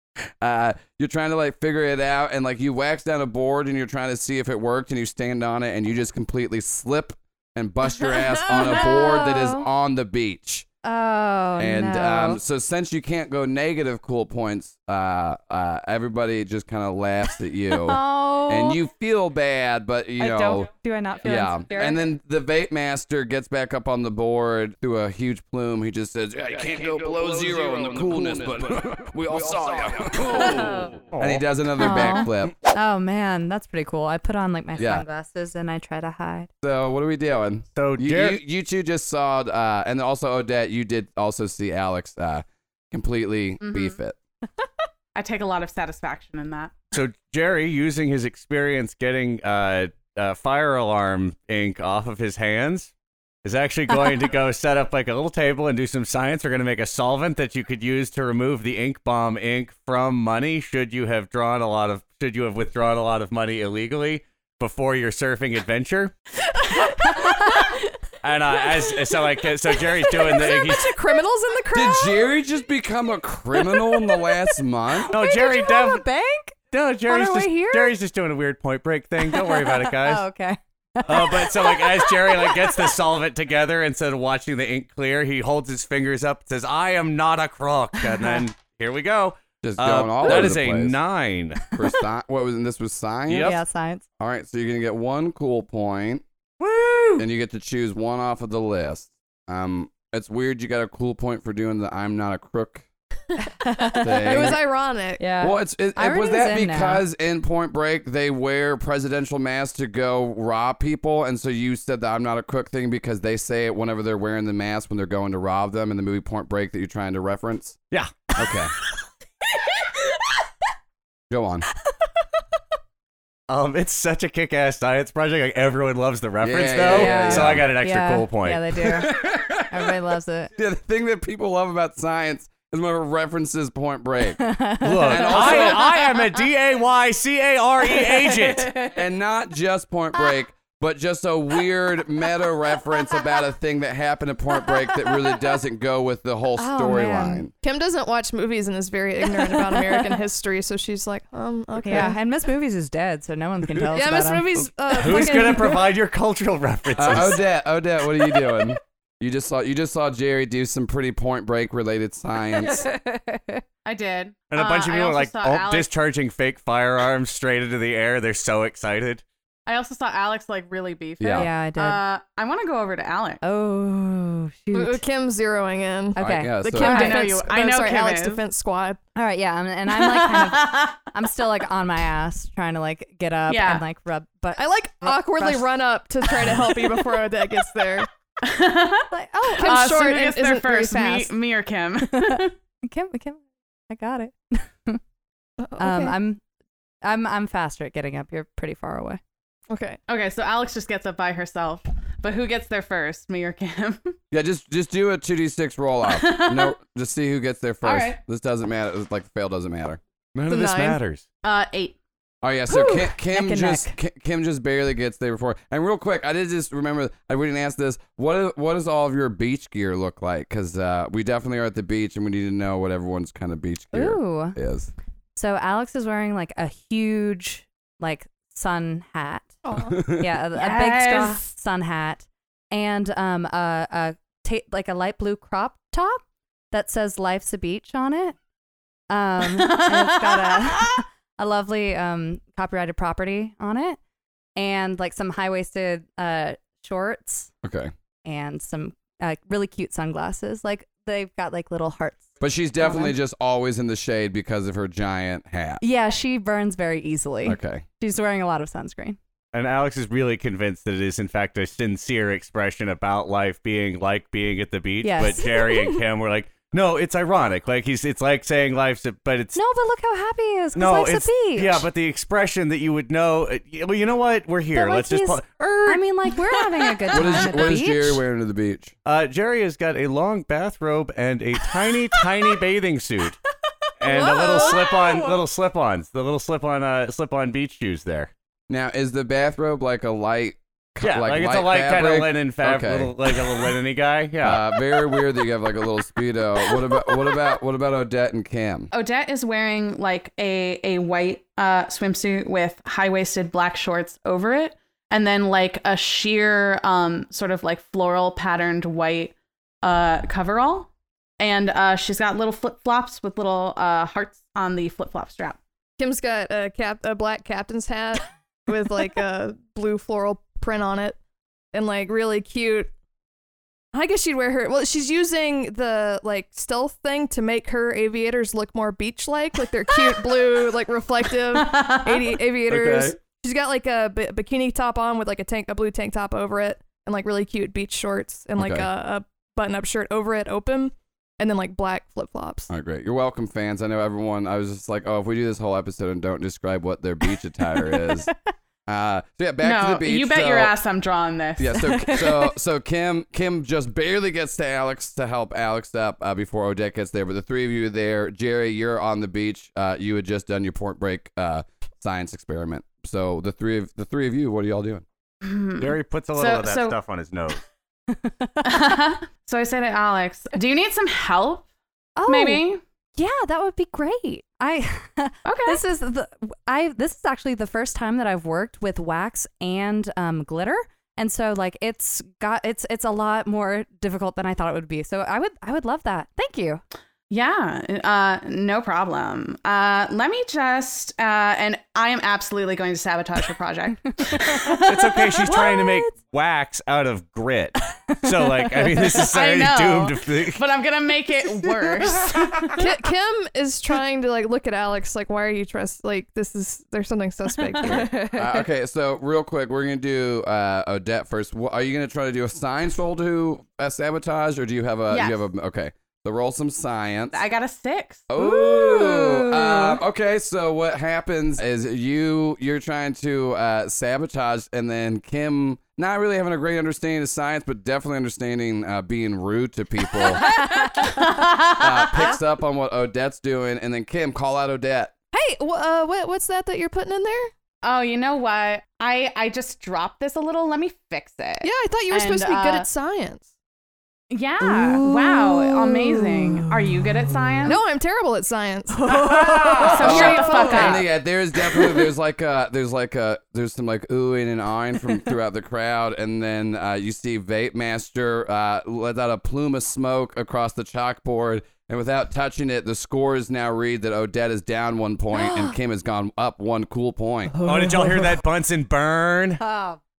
uh, you're trying to like figure it out, and like you wax down a board, and you're trying to see if it worked, and you stand on it, and you just completely slip and bust your ass on a board that is No. on the beach. Oh and no. um, so since you can't go negative cool points, uh, uh, everybody just kind of laughs at you. oh, and you feel bad, but you I know, don't. Do I not feel yeah. insecure? And then the vape master gets back up on the board through a huge plume. He just says, "Yeah, you can't, go, below, zero, in the coolness, but we all saw you." and he does another Aw. backflip. Oh man, that's pretty cool. I put on like my Yeah. sunglasses and I try to hide. So what are we doing? So You, Jer- you, you two just saw, uh, and also Odette, you did also see Alex uh, completely Mm-hmm. beef it. I take a lot of satisfaction in that. so Jerry, using his experience getting uh, uh, fire alarm ink off of his hands, is actually going to go set up like a little table and do some science. We're going to make a solvent that you could use to remove the ink bomb ink from money. Should you have drawn a lot of, should you have withdrawn a lot of money illegally before your surfing adventure? and uh, as so like so Jerry's doing the he's criminals in the Did Jerry just become a criminal in the last month? no Jerry def- bank? No, Jerry's our way just here? Jerry's just doing a weird point break thing. Don't worry about it, guys. Oh, okay. Oh, but so like as Jerry like gets the solvent together instead of watching the ink clear, he holds his fingers up and says, "I am not a crook." And then here we go. Just Uh, going all that over is the a place. nine. For sci- what was and this was science. Yep. Yeah, science. All right, so you're gonna get one cool point, Woo! and you get to choose one off of the list. Um, it's weird. You got a cool point for doing the "I'm not a crook" thing. It was ironic. Yeah. well, it's it, it, was Irony's that uh, in now. because in Point Break they wear presidential masks to go rob people, and so you said the "I'm not a crook" thing because they say it whenever they're wearing the mask when they're going to rob them in the movie Point Break that you're trying to reference. Yeah. Okay. go on. Um, it's such a kick-ass science project. Like everyone loves the reference Yeah, though. yeah, yeah, So yeah. I got an extra yeah. cool point. Yeah, they do. Everybody loves it. Yeah, the thing that people love about science is when it references Point Break. Look, And also- I, I am a D A Y C A R E agent. and not just Point Break, but just a weird meta reference about a thing that happened at Point Break that really doesn't go with the whole storyline. Kim doesn't watch movies and is very ignorant about American history, so she's like, um, okay. Yeah, and Miss Movies is dead, so no one can tell us Yeah, about Miss him. Movies. Uh, Who's fucking- gonna provide your cultural references? uh, Odette, Odette, what are you doing? You just saw you just saw Jerry do some pretty Point Break related science. I did. And a bunch Uh, I of people are also like saw oh, Alex- discharging fake firearms straight into the air. They're so excited. I also saw Alex like really beefing. Yeah. yeah, I did. Uh, I want to go over to Alex. oh shoot. Uh, Kim's zeroing in. I Okay. guess. The So- Kim I know defense. you- no, I know sorry, Kim Alex is. defense squad. All right, yeah, I'm, and I'm like kind of, I'm still like on my ass trying to like get up Yeah. and like rub, but I like Oh, Ru- awkwardly rush- run up to try to help you before Odette gets there. like oh Kim's Uh, so short who and gets isn't there very first, me, fast. me or Kim? Kim, Kim, I got it. Uh, Um, okay. I'm, I'm, I'm faster at getting up. You're pretty far away. okay. okay, so Alex just gets up by herself. But who gets there first, me or Kim? yeah, just just do a two d six roll off. no, just see who gets there first. All right. This doesn't matter. It's like the fail doesn't matter. None The of this nine. matters. Uh, eight. Oh yeah, so Whew. Kim, Kim Neck and just neck. Kim, Kim just barely gets there before. And real quick, I did just remember I we didn't ask this. What is, what does all of your beach gear look like? Because uh, we definitely are at the beach, and we need to know what everyone's kind of beach gear Ooh. is. So Alex is wearing like a huge like sun hat. Aw. Oh, Yeah, a, a big straw Yes. sun hat and um a a ta- like a light blue crop top that says "Life's a Beach" on it. Um, and it's got a a lovely um copyrighted property on it, and like some high waisted uh shorts okay, and some uh, really cute sunglasses. Like they've got like little hearts. but she's definitely just always in the shade because of her giant hat. Yeah, she burns very easily. Okay, She's wearing a lot of sunscreen. And Alex is really convinced that it is, in fact, a sincere expression about life being like being at the beach. Yes. But Jerry and Kim were like, no, it's ironic. Like he's, it's like saying life's, a, but it's No, but look how happy he is. 'cause life's it's a beach. yeah, but the expression that you would know. uh, y- Well, you know what? We're here. But, like, Let's just. he's- pause. Er. I mean, like we're having a good what time is at the what is beach. Jerry wearing to the beach? Uh, Jerry has got a long bathrobe and a tiny, tiny bathing suit, and a little Whoa. slip-on, little slip-ons, the little slip-on, uh, slip-on beach shoes there. Now, is the bathrobe like a light? co- Yeah, like, it's a light kind of fabric? linen fabric, Okay. little, like a little linen guy. Yeah. Uh, very weird that you have like a little speedo. What about what about what about Odette and Cam? Odette is wearing like a a white uh, swimsuit with high waisted black shorts over it, and then like a sheer um sort of like floral patterned white uh coverall, and uh she's got little flip flops with little uh hearts on the flip flop strap. Kim's got a cap, a black captain's hat with like a blue floral print on it, and like really cute. I guess she'd wear her. Well, she's using the like stealth thing to make her aviators look more beach-like, like they're cute blue, like reflective avi- aviators. Okay. She's got like a bi- bikini top on with like a tank, a blue tank top over it, and like really cute beach shorts, and like Okay. a, a button-up shirt over it, open, and then like black flip-flops. All right, great. You're welcome, fans. I know everyone. I was just like, oh, if we do this whole episode and don't describe what their beach attire is, uh, so yeah, back to no, the beach. you bet so, your ass I'm drawing this. Yeah, so so so Kim Kim just barely gets to Alex to help Alex up uh, before Odette gets there. But the three of you are there. Jerry, you're on the beach. Uh, you had just done your point break uh, science experiment. So the three of the three of you, what are y'all doing? Hmm. Jerry puts a little So- of that so- stuff on his nose. so I say to Alex, "Do you need some help? Oh, Maybe." Yeah, that would be great. I Okay. this is the I this is actually the first time that I've worked with wax and um, glitter, and so like it's got it's it's a lot more difficult than I thought it would be. So I would I would love that. Thank you. Yeah, uh, no problem. Uh, let me just, uh, and I am absolutely going to sabotage your project. It's okay. She's trying to make wax out of grit. So, like, I mean, this is I already know. doomed. to- but I'm gonna make it worse. Ki- Kim is trying to like look at Alex like, why are you trust? Like this is there's something suspect here. Uh, okay, so real quick, we're gonna do uh, Odette first. Wha- are you gonna try to do a science roll to uh, sabotage, or do you have a? Yes. You have a okay. So roll some science. I got a six. Oh, Ooh. Um, okay, so what happens is you you're trying to uh, sabotage, and then Kim not really having a great understanding of science, but definitely understanding uh, being rude to people. uh, picks up on what Odette's doing, and then Kim call out Odette. hey, wh- uh, what what's that that you're putting in there? Oh, you know what? I I just dropped this a little. Let me fix it. Yeah, I thought you were supposed to And, be good uh, at science. Yeah. Wow. Amazing. Are you good at science? No, I'm terrible at science. So shut the fuck And uh, up. then, Oh, yeah, there's definitely there's like a there's like a there's some like oohing and ahhing from throughout the crowd, and then uh, you see Vape Master uh, let out a plume of smoke across the chalkboard, and without touching it, the scores now read that Odette is down one point and Kim has gone up one cool point. Oh, did y'all hear that Bunsen burn? Oh.